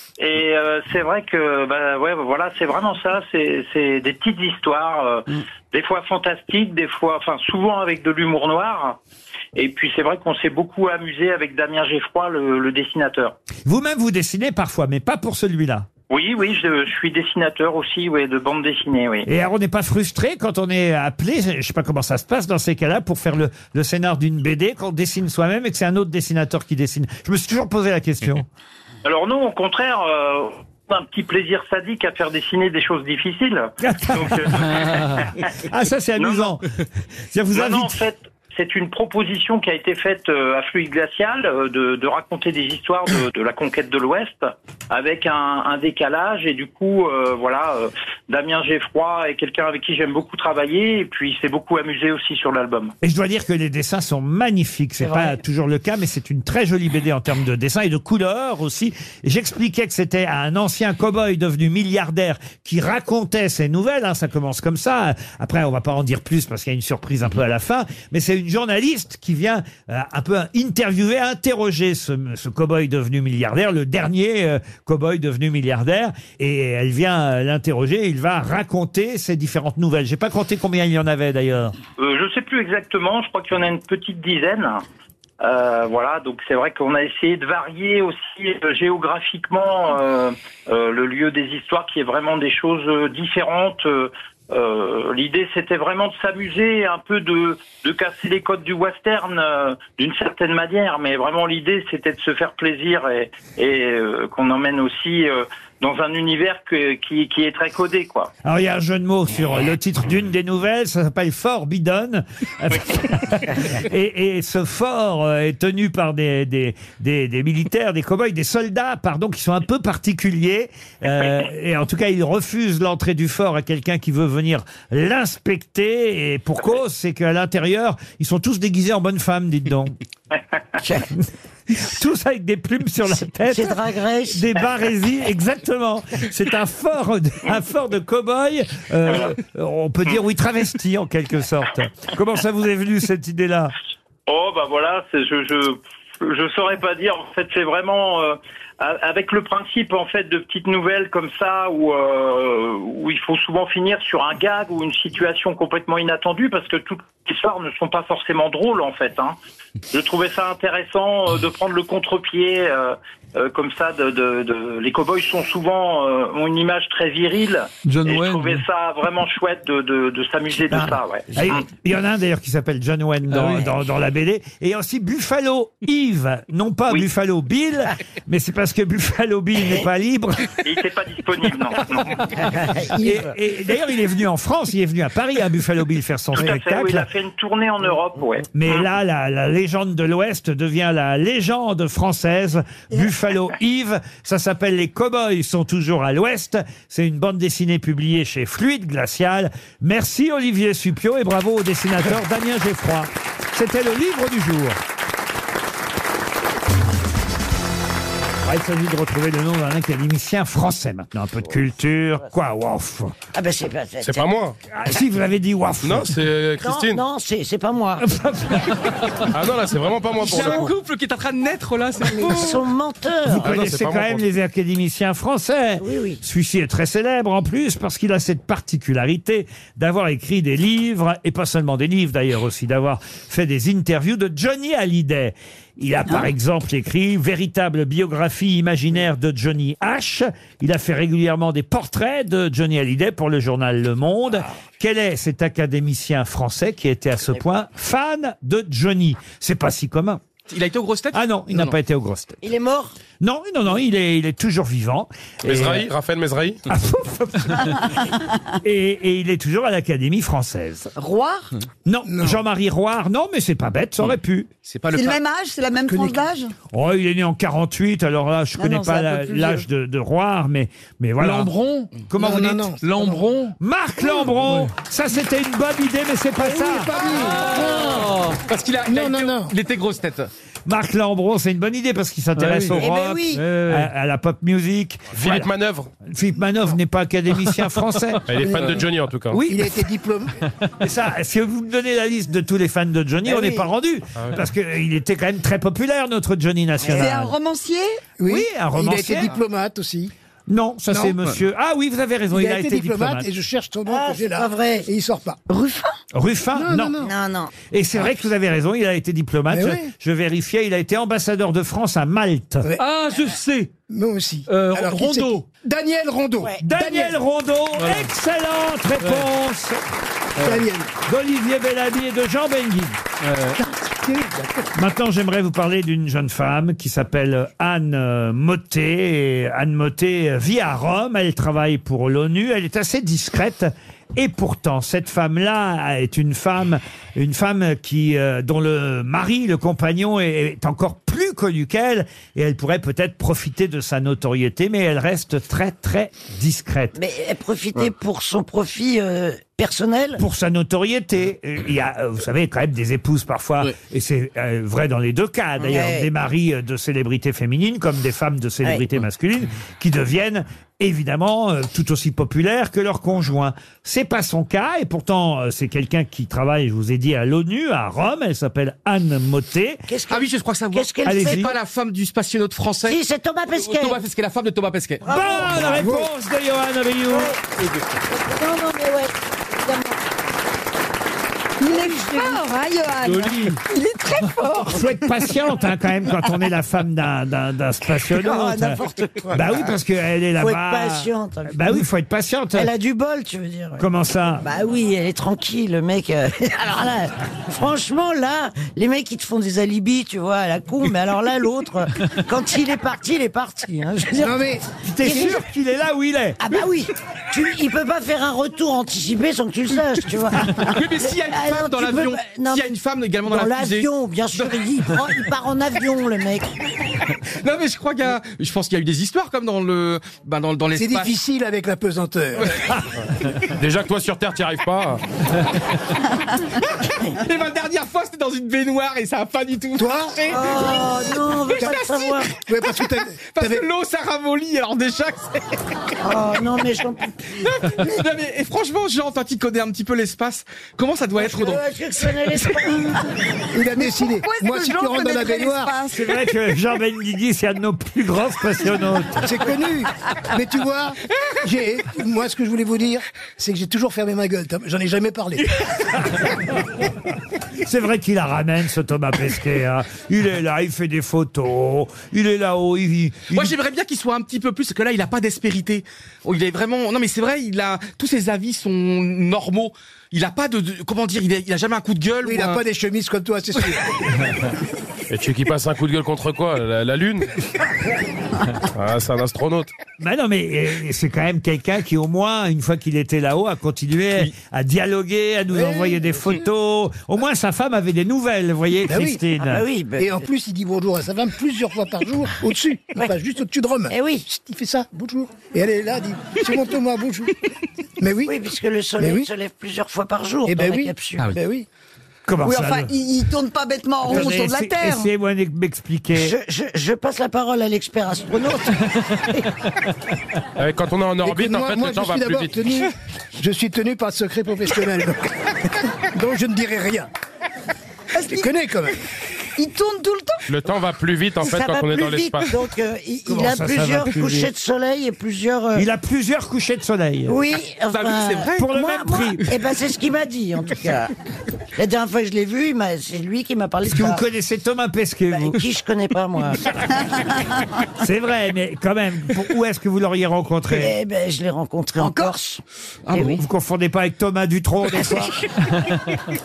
Et euh, c'est vrai que, bah ouais, voilà, c'est vraiment ça. C'est, c'est des petites histoires, euh, des fois fantastiques, des fois, enfin, souvent avec de l'humour noir. Et puis c'est vrai qu'on s'est beaucoup amusé avec Damien Geffroy, le, le dessinateur. Vous-même, vous dessinez parfois, mais pas pour celui-là. Oui, oui, je, je suis dessinateur aussi, ouais, de bande dessinée, oui. Et alors, on n'est pas frustré quand on est appelé, je sais pas comment ça se passe dans ces cas-là, pour faire le, le scénar d'une BD qu'on dessine soi-même et que c'est un autre dessinateur qui dessine. Je me suis toujours posé la question. Alors non, au contraire, euh, on a un petit plaisir sadique à faire dessiner des choses difficiles. Donc, euh, Ah, ça, c'est amusant. Ça vous non, invite. non, en fait, c'est une proposition qui a été faite euh, à Fluide Glacial euh, de, de raconter des histoires de, de la conquête de l'Ouest avec un, un décalage et du coup, euh, voilà, euh, Damien Geffroy est quelqu'un avec qui j'aime beaucoup travailler et puis il s'est beaucoup amusé aussi sur l'album. Et je dois dire que les dessins sont magnifiques. C'est pas toujours le cas, mais c'est une très jolie BD en termes de dessin et de couleurs aussi. Et J'expliquais que c'était un ancien cow-boy devenu milliardaire qui racontait ses nouvelles. hein. Ça commence comme ça. Après, on va pas en dire plus parce qu'il y a une surprise un peu à la fin. Mais c'est une journaliste qui vient euh, un peu interviewer, interroger ce, ce cow-boy devenu milliardaire, le dernier euh, cow-boy devenu milliardaire. Et elle vient euh, l'interroger. et Il va raconter ses différentes nouvelles. J'ai pas compté combien il y en avait d'ailleurs. Euh, je sais plus exactement, je crois qu'il y en a une petite dizaine. Euh, voilà, donc c'est vrai qu'on a essayé de varier aussi euh, géographiquement euh, euh, le lieu des histoires, qui est vraiment des choses euh, différentes. Euh, euh, L'idée, c'était vraiment de s'amuser, un peu de, de casser les codes du western euh, d'une certaine manière, mais vraiment l'idée, c'était de se faire plaisir et, et, euh, qu'on emmène aussi euh, dans un univers que- qui, qui est très codé, quoi. Alors, il y a un jeu de mots sur le titre d'une des nouvelles, ça s'appelle Fort Bidon. et, et ce fort euh, est tenu par des, des, des, des militaires, des cow-boys, des soldats, pardon, qui sont un peu particuliers. Euh, et en tout cas, ils refusent l'entrée du fort à quelqu'un qui veut venir l'inspecter. Et pour cause, c'est qu'à l'intérieur, ils sont tous déguisés en bonnes femmes, dites donc. Tous avec des plumes sur la tête. c'est Drag Race. Des barésies, exactement. C'est un fort, de- un fort de cow-boy. euh, on peut dire, oui, travesti en quelque sorte. Comment ça vous est venu cette idée-là Oh bah voilà, c'est- je je je saurais pas dire. En fait, c'est vraiment euh, a- avec le principe en fait de petites nouvelles comme ça où euh, où il faut souvent finir sur un gag ou une situation complètement inattendue parce que toutes les histoires ne sont pas forcément drôles en fait. Hein. Je trouvais ça intéressant euh, de prendre le contre-pied euh, euh, comme ça. De, de, de- les cowboys sont souvent euh, ont une image très virile. John et Wayne. je trouvais ça vraiment chouette de de, de s'amuser de ça. Ouais. Ah, il- Il y en a un d'ailleurs qui s'appelle John Wayne dans, Ah oui. dans- dans la BD. Et aussi Buffalo Yves, non pas Buffalo Bill, mais c'est parce que Buffalo Bill n'est pas libre. Et il n'était pas disponible, non. Et, et d'ailleurs, il est venu en France, il est venu à Paris à Buffalo Bill faire son Tout à fait, spectacle. oui, il a fait une tournée en Europe, ouais. Mais Ah. là, la, la légende de l'Ouest devient la légende française. Buffalo Yves, ça s'appelle Les Cowboys sont toujours à l'Ouest. C'est une bande dessinée publiée chez Fluide Glacial. Merci Olivier Supio et bravo au dessinateur Damien Geffroy. C'était le livre du jour. Ah, Il s'agit de retrouver le nom d'un académicien français maintenant. Un peu de culture. Quoi, waf Oh. Ah ben c'est pas C'est pas moi. Ah, si, vous avez dit waf. Non, c'est Christine. Non, non, c'est c'est pas moi. Ah non, là, c'est vraiment pas moi pour C'est le un coup. couple qui est en train de naître là, c'est beau. Ils sont Ah menteurs. Vous connaissez quand même les académiciens français. Celui-ci est très célèbre en plus parce qu'il a cette particularité d'avoir écrit des livres, et pas seulement des livres d'ailleurs aussi, d'avoir fait des interviews de Johnny Hallyday. Il a par exemple écrit Véritable biographie imaginaire de Johnny H. Il a fait régulièrement des portraits de Johnny Hallyday pour le journal Le Monde. Quel est cet académicien français qui était à ce point fan de Johnny C'est pas si commun. Il a été aux grosses têtes Ah non, il n'a pas été aux grosses têtes. Il est mort Non, non, non, il est, il est toujours vivant. Mesrahi, Et- Ah, Raphaël Mesrahi. Et, et il est toujours à l'Académie française. Roir Non, Jean-Marie Roire, non, mais c'est pas bête, ça aurait pu. C'est pas C'est le même âge, c'est la même tranche d'âge Oh, il est né en 48, alors là, je Non, connais non, c'est pas un peu la- plus l'âge de, de Roire, mais, mais voilà. Lambron Comment Non, vous non, dites non. Lambron Marc Lambron Ça, c'était une bonne idée, mais c'est pas Ah ça Parce qu'il a, il a été- il était grosse tête. Marc Lambron, c'est une bonne idée parce qu'il s'intéresse Ah oui. au Eh ben rock, euh, oui. à, à la pop music. Philippe Voilà. Manœuvre. Philippe Manœuvre n'est pas académicien français. Ah, il est fan de Johnny, en tout cas. Oui. Il a été diplômé. Et ça, si vous me donnez la liste de tous les fans de Johnny, Eh on n'est oui. pas rendu. Ah ouais. Parce qu'il était quand même très populaire, notre Johnny C'est un national. romancier Oui, un romancier. Il a été diplomate aussi. Non, ça Non. c'est monsieur. Ah oui, vous avez raison, il, a, été, diplomate, et je cherche son nom Ah, que j'ai c'est là. pas vrai. Et il sort pas. Ruffin Ruffin, non. Non, non. Et c'est vrai que vous avez raison, il a été diplomate. Mais Je, oui. je vérifiais, il a été ambassadeur de France à Malte. Ah, je sais. Moi aussi. Euh, Alors, qui c'est Rondeau. qui Daniel Rondeau. Daniel Rondeau, Voilà. excellente réponse Daniel. d'Olivier Bellamy et de Jean Benguigui. Maintenant, j'aimerais vous parler d'une jeune femme qui s'appelle Anne euh, Mottet. Et Anne Mottet euh, vit à Rome, elle travaille pour l'ONU, elle est assez discrète. Et pourtant, cette femme-là est une femme, une femme qui, euh, dont le mari, le compagnon, est, est encore plus connu qu'elle, et elle pourrait peut-être profiter de sa notoriété, mais elle reste très très discrète Mais elle profitait pour son profit euh, personnel. pour sa notoriété. Euh, Il y a, euh, vous savez, quand même des épouses parfois, et c'est euh, vrai dans les deux cas d'ailleurs, Ouais. des maris euh, de célébrités féminines comme des femmes de célébrités masculines qui deviennent évidemment euh, tout aussi populaires que leurs conjoints. C'est pas son cas, et pourtant euh, c'est quelqu'un qui travaille, je vous ai dit, à l'ONU, à Rome. Elle s'appelle Anne Mottet. Qu'est-ce Ah qu'elle oui, je crois que ça vous. qu'est-ce qu'elle Allez-y. fait Pas la femme du spationaute français. Euh, Si, c'est Thomas Pesquet. Thomas Pesquet, la femme de Thomas Pesquet. Bravo. Bonne réponse de Johan Rioux. Non, non, mais ouais. Il est fort, hein, Johan Joli. Il est très fort Oh, faut être patiente hein, quand même quand on est la femme d'un d'un d'un spationaute. Oh, n'importe quoi. Bah oui parce qu'elle est Faut là-bas. être patiente. hein, Bah oui, faut être patiente. Elle a du bol, tu veux dire. ouais. Comment ça Bah oui, elle est tranquille, le mec. euh, Alors là, franchement, là, les mecs, ils te font des alibis, tu vois, à la con. Mais alors là, l'autre, euh, quand il est parti, il est parti. hein, je veux dire. Non mais T'es Il- sûr qu'il est là où il est Ah bah oui, tu, il peut pas faire un retour anticipé sans que tu le saches, tu vois. Oui, mais s'il y a une Alors, femme dans tu la peux l'avion. pas- non, S'il y a une femme également dans, Dans la fusée. l'avion, bien sûr, il, dit, il prend- il part en avion, le mec. Non mais je crois qu'il y a, je pense qu'il y a eu des histoires comme dans le, ben dans, dans C'est l'espace. difficile avec la pesanteur. Déjà que toi sur Terre, t'y arrives pas. Et ma dernière fois c'était dans une baignoire et ça a pas du tout Toi marché. Oh non, on veut Mais pas je le savoir. t'assure. Ouais, parce que t'as- Parce que l'eau ça ramollit alors déjà. que c'est- Oh non, mais j'en peux Non, mais- et franchement Jean, toi qui connais un petit peu l'espace, comment ça doit être dans Ouais, Euh, je connais l'espace. Il a décidé. pourquoi est-ce Moi, que si tu Jean rentres dans la connaîtrait baignoire, l'espace C'est vrai que Jean Benguigui, c'est un de nos plus grands passionnants. c'est connu. Mais tu vois, j'ai, moi, ce que je voulais vous dire, c'est que j'ai toujours fermé ma gueule. T'as- J'en ai jamais parlé. C'est vrai qu'il la ramène, ce Thomas Pesquet. hein. Il est là, il fait des photos. Il est là-haut, il, il- Moi, j'aimerais bien qu'il soit un petit peu plus, parce que là, il a pas d'espérité. Oh, Il est vraiment, non, mais c'est vrai, il a, tous ses avis sont normaux. Il a pas de, de- comment dire, il a, il a jamais un coup de gueule. Oui, il ou n'a un- pas des chemises comme toi, c'est sûr. Et tu sais qui passe un coup de gueule contre quoi la, la Lune ah, C'est un astronaute. Bah non, mais euh, c'est quand même quelqu'un qui, au moins, une fois qu'il était là-haut, a continué à dialoguer, à nous envoyer des photos. Au moins, sa femme avait des nouvelles, vous voyez, Bah oui. Christine. Ah bah oui, bah- Et en plus, il dit bonjour à sa femme plusieurs fois par jour, au-dessus. Il passe juste au-dessus de Rome. Eh oui. Chut, Il fait ça, bonjour. Et elle est là, elle dit, c'est mon Thomas, bonjour. Mais eh oui. Oui, puisque le soleil Mais oui. se lève plusieurs fois par jour Eh dans ben la oui. capsule. Ben oui. Comment Oui, ça enfin, le- il, il tourne pas bêtement en rond Attendez, autour de la essa- Terre. Essayez-moi de m'expliquer. Je, je- je passe la parole à l'expert astronaute. Et Eh, quand on est en orbite, en Écoute-moi, fait, moi, le temps je va suis plus d'abord vite. tenu, je suis tenu par le secret professionnel. Donc je ne dirai rien. Parce Je les qu'il- connais quand même. il tourne tout le temps. Le temps va plus vite, en fait, ça quand va on est plus dans vite, l'espace. donc euh, il, il Comment a ça, ça va plusieurs plus couchers vite de soleil et plusieurs. euh, Il a Bah plusieurs couchers de soleil. Oui, T'as vu, c'est vrai Pour le moi- même moi- prix. Eh ben, c'est ce qu'il m'a dit, en tout cas. La dernière fois que je l'ai vu, il m'a- c'est lui qui m'a parlé Est-ce de que vous ça. Bah, connaissez Thomas Pesquet, vous Qui je connais pas, moi. C'est vrai, mais quand même, pour- où est-ce que vous l'auriez rencontré Eh ben, je l'ai rencontré en, En Corse. Corse. Ah Eh bon, oui. Vous confondez pas avec Thomas Dutronc des fois